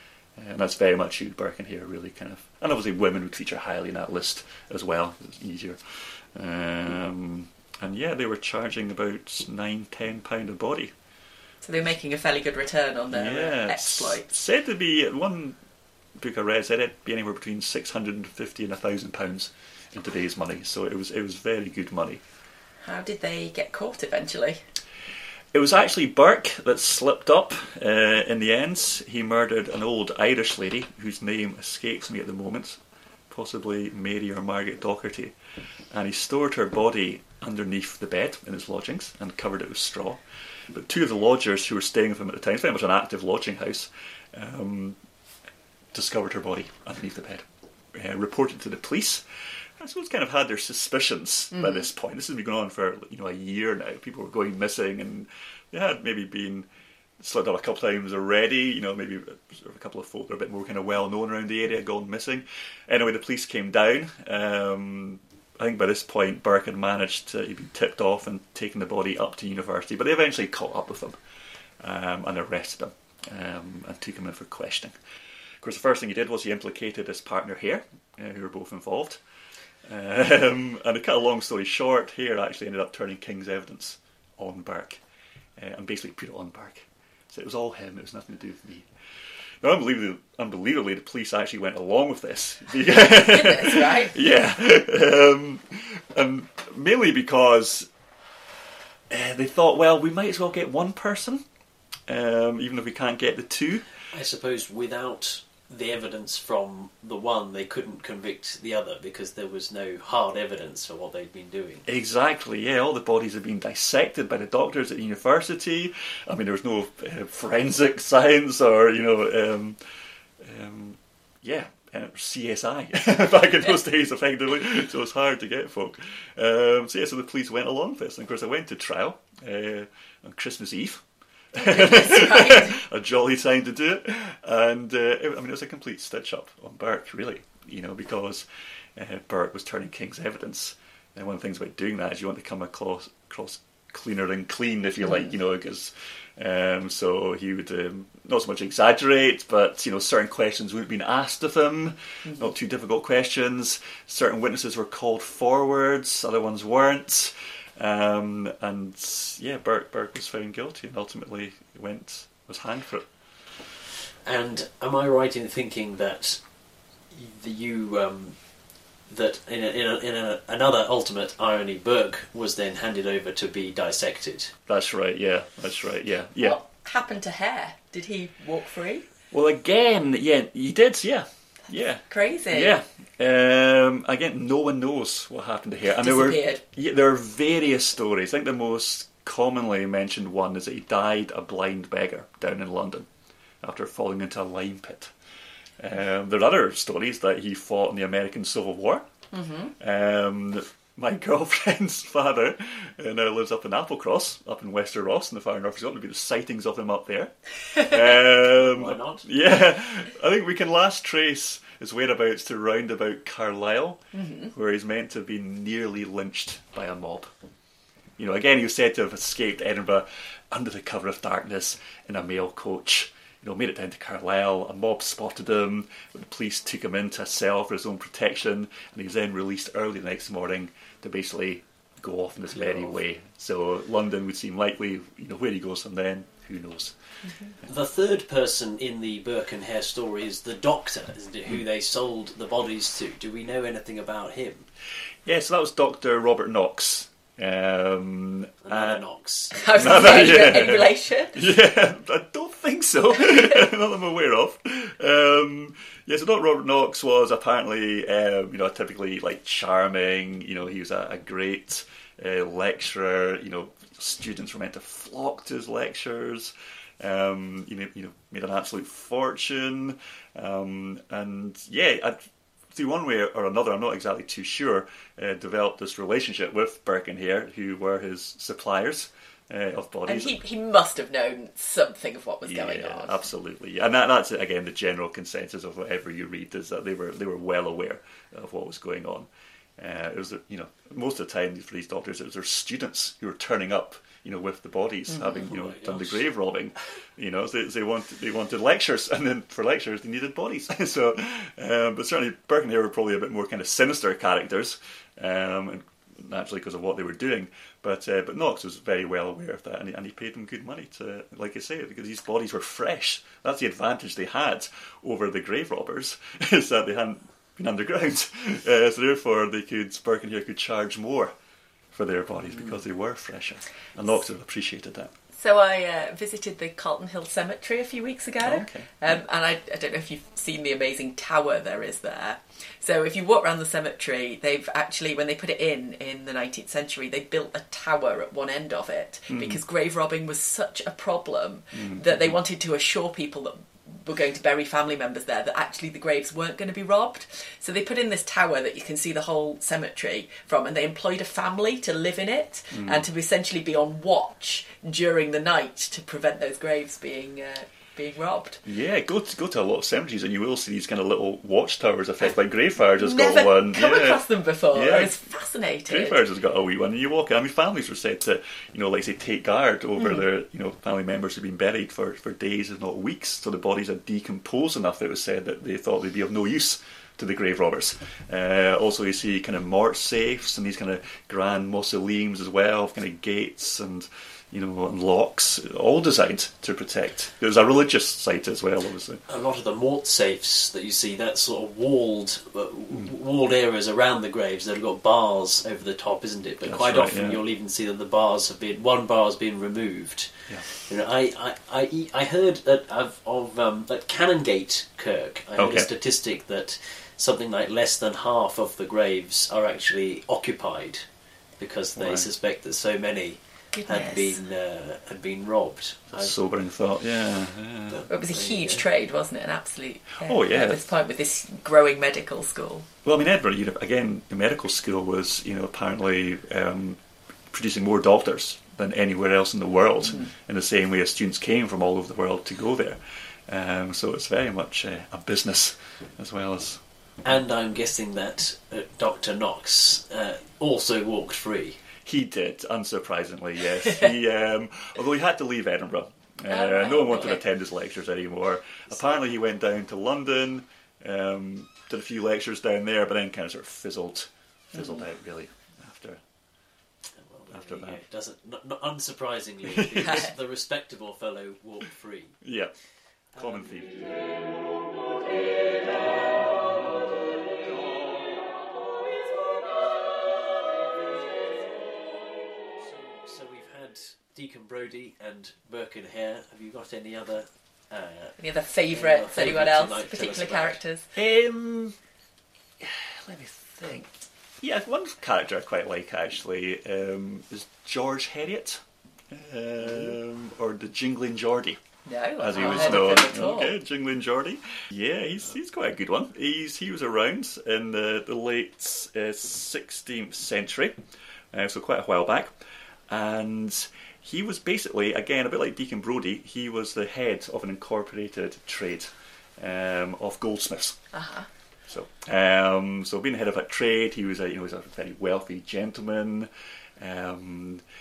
And that's very much who Burke and Hare really kind of, and obviously women would feature highly in that list as well. It's easier. Um, and yeah, they were charging about nine, ten pound a body. So they were making a fairly good return on their uh, yeah, it's exploits. Said to be one book I read said it'd be anywhere between six hundred and fifty and a thousand pounds in today's money. So it was it was very good money. How did they get caught eventually? It was actually Burke that slipped up uh, in the end. He murdered an old Irish lady whose name escapes me at the moment, possibly Mary or Margaret Docherty. And he stored her body underneath the bed in his lodgings and covered it with straw. But two of the lodgers who were staying with him at the time, it's very much an active lodging house, um, discovered her body underneath the bed. Uh, reported to the police. I suppose kind of had their suspicions by this point. This has been going on for you know a year now. People were going missing, and they had maybe been slipped up a couple of times already. You know, maybe sort of a couple of folk that are a bit more kind of well known around the area gone missing. Anyway, the police came down. Um, I think by this point, Burke had managed to he'd been tipped off and taken the body up to university, but they eventually caught up with him um, and arrested him um, and took him in for questioning. Of course, the first thing he did was he implicated his partner here, uh, who were both involved. Um, and to cut a long story short, Hare actually ended up turning King's evidence on Burke uh, and basically put it on Burke. So it was all him, it was nothing to do with me. Now, unbelievably, unbelievably the police actually went along with this. Goodness, right? yeah. Um, and mainly because uh, they thought, well, we might as well get one person, um, even if we can't get the two. I suppose without the evidence from the one, they couldn't convict the other because there was no hard evidence for what they'd been doing. Exactly, yeah. All the bodies had been dissected by the doctors at the university. I mean, there was no uh, forensic science or, you know, um, um, yeah, uh, CSI back in those days, effectively. So it's hard to get folk. Um, so yeah, so the police went along with this. And of course, I went to trial uh, on Christmas Eve. Right. a jolly time to do it. And uh, it, I mean, it was a complete stitch up on Burke, really, you know, because uh, Burke was turning King's evidence. And one of the things about doing that is you want to come across, across cleaner and clean, if you like, you know, because um, so he would um, not so much exaggerate, but you know, certain questions wouldn't been asked of him, not too difficult questions. Certain witnesses were called forwards, other ones weren't. Um, and yeah, Burke, Burke was found guilty and ultimately went was hanged for it. And am I right in thinking that you um, that in, a, in, a, in a, another ultimate irony, Burke was then handed over to be dissected? That's right. Yeah, that's right. Yeah, yeah. What happened to Hare? Did he walk free? Well, again, yeah, he did. Yeah, yeah. Crazy. Yeah. Um, again, no one knows what happened to Hare. And there were yeah, there are various stories. I think the most commonly mentioned one is that he died a blind beggar down in London after falling into a lime pit. Um, there are other stories that he fought in the American Civil War. Um, my girlfriend's father uh, now lives up in Applecross, up in Wester Ross in the far north. There's got to be the sightings of him up there. Um, Why not? yeah, I think we can last trace his whereabouts to round about Carlisle, where he's meant to have been nearly lynched by a mob. You know, again, he was said to have escaped Edinburgh under the cover of darkness in a mail coach. You know, made it down to Carlisle. A mob spotted him. The police took him into a cell for his own protection, and he was then released early the next morning to basically go off in this very off. way. So London would seem likely. You know, where he goes from then, who knows? The third person in the Burke and Hare story is the doctor, isn't it, who they sold the bodies to. Do we know anything about him? Yeah, so that was Dr. Robert Knox. Um, Another uh, Knox. I was No, going to no, say, yeah. any relation? Yeah, I don't think so. Not that I'm aware of. Um, yeah, so Dr. Robert Knox was apparently, um, you know, typically like charming. You know, he was a, a great uh, lecturer. You know, students were meant to flock to his lectures. Um, you know, you know, made an absolute fortune. Um, and yeah, i through one way or another, I'm not exactly too sure, uh, developed this relationship with Hare, who were his suppliers uh, of And bodies. he, he must have known something of what was going on. absolutely. And that, that's again the general consensus of whatever you read is that they were they were well aware of what was going on. Uh, it was you know most of the time for these doctors it was their students who were turning up you know with the bodies having you know my done the grave robbing. You know they, they wanted they wanted lectures and then for lectures they needed bodies. so um, but certainly Burke and Hare were probably a bit more kind of sinister characters. Um, and naturally because of what they were doing. But uh, but Knox was very well aware of that, and he, and he paid them good money to, like I say, because these bodies were fresh. That's the advantage they had over the grave robbers, is that they hadn't been underground, uh, so therefore they could Burke and Hare could charge more for their bodies because they were fresher, and Knox would have appreciated that. So I uh, visited the Carlton Hill Cemetery a few weeks ago, Oh, okay. um, and I, I don't know if you've seen the amazing tower there is there. So if you walk around the cemetery, they've actually, when they put it in in the 19th century, they built a tower at one end of it Hmm. because grave robbing was such a problem that they wanted to assure people that were going to bury family members there that actually the graves weren't going to be robbed. So they put in this tower that you can see the whole cemetery from, and they employed a family to live in it and to essentially be on watch during the night to prevent those graves being uh, being robbed. Yeah, go to, go to a lot of cemeteries and you will see these kind of little watchtowers effect, like Greyfriars has Never got one. come yeah. across them before. Yeah. It's Greyfriars has got a wee one, and you walk. I mean, families were said to, you know, like say, take guard over their, you know, family members who've been buried for, for days, if not weeks. So the bodies had decomposed enough. It was said that they thought they'd be of no use to the grave robbers. Uh, also, you see kind of mort safes and these kind of grand mausoleums as well, kind of gates and. You know, and locks, all designed to protect. It was a religious site as well, obviously. a lot of the mort safes that you see, that sort of walled uh, walled areas around the graves that have got bars over the top, isn't it? But That's quite right, often yeah. you'll even see that the bars have been one bar has been removed. Yeah. You know, I I, I, I heard that of, of um, at Canongate Kirk. I heard Okay. a statistic that something like less than half of the graves are actually occupied because they Right. suspect that so many had been uh, had been robbed. I- Sobering thought, yeah. yeah. It was a huge go. trade, wasn't it? An absolute. Oh, yeah. At this point, with this growing medical school. Well, I mean, Edinburgh, you know, again, the medical school was, you know, apparently um, producing more doctors than anywhere else in the world, in the same way as students came from all over the world to go there. Um, so it's very much uh, a business as well as. And I'm guessing that uh, Dr. Knox uh, also walked free. He did, unsurprisingly, yes. He, um, although he had to leave Edinburgh. Uh, Oh, no one wanted to attend his lectures anymore. Apparently, he went down to London, um, did a few lectures down there, but then kind of sort of fizzled, fizzled out really after. After that. doesn't not, not unsurprisingly, the, the respectable fellow walked free. Yeah, common theme. Deacon Brodie and Burke and Hare. Have you got any other? Uh, Any other favourites? Any Anyone else? like particular characters? Um, let me think. Yeah, one character I quite like actually um, is George Heriot, um, or the Jingling Geordie. No, as he was known. of him at all. Okay, Jingling Geordie. Yeah, he's he's quite a good one. He's he was around in the the late sixteenth century, uh, so quite a while back, and he was basically again a bit like Deacon Brodie. He was the head of an incorporated trade um, of goldsmiths. Uh-huh. So, um, so being head of a trade, he was a you know he was a very wealthy gentleman. Um,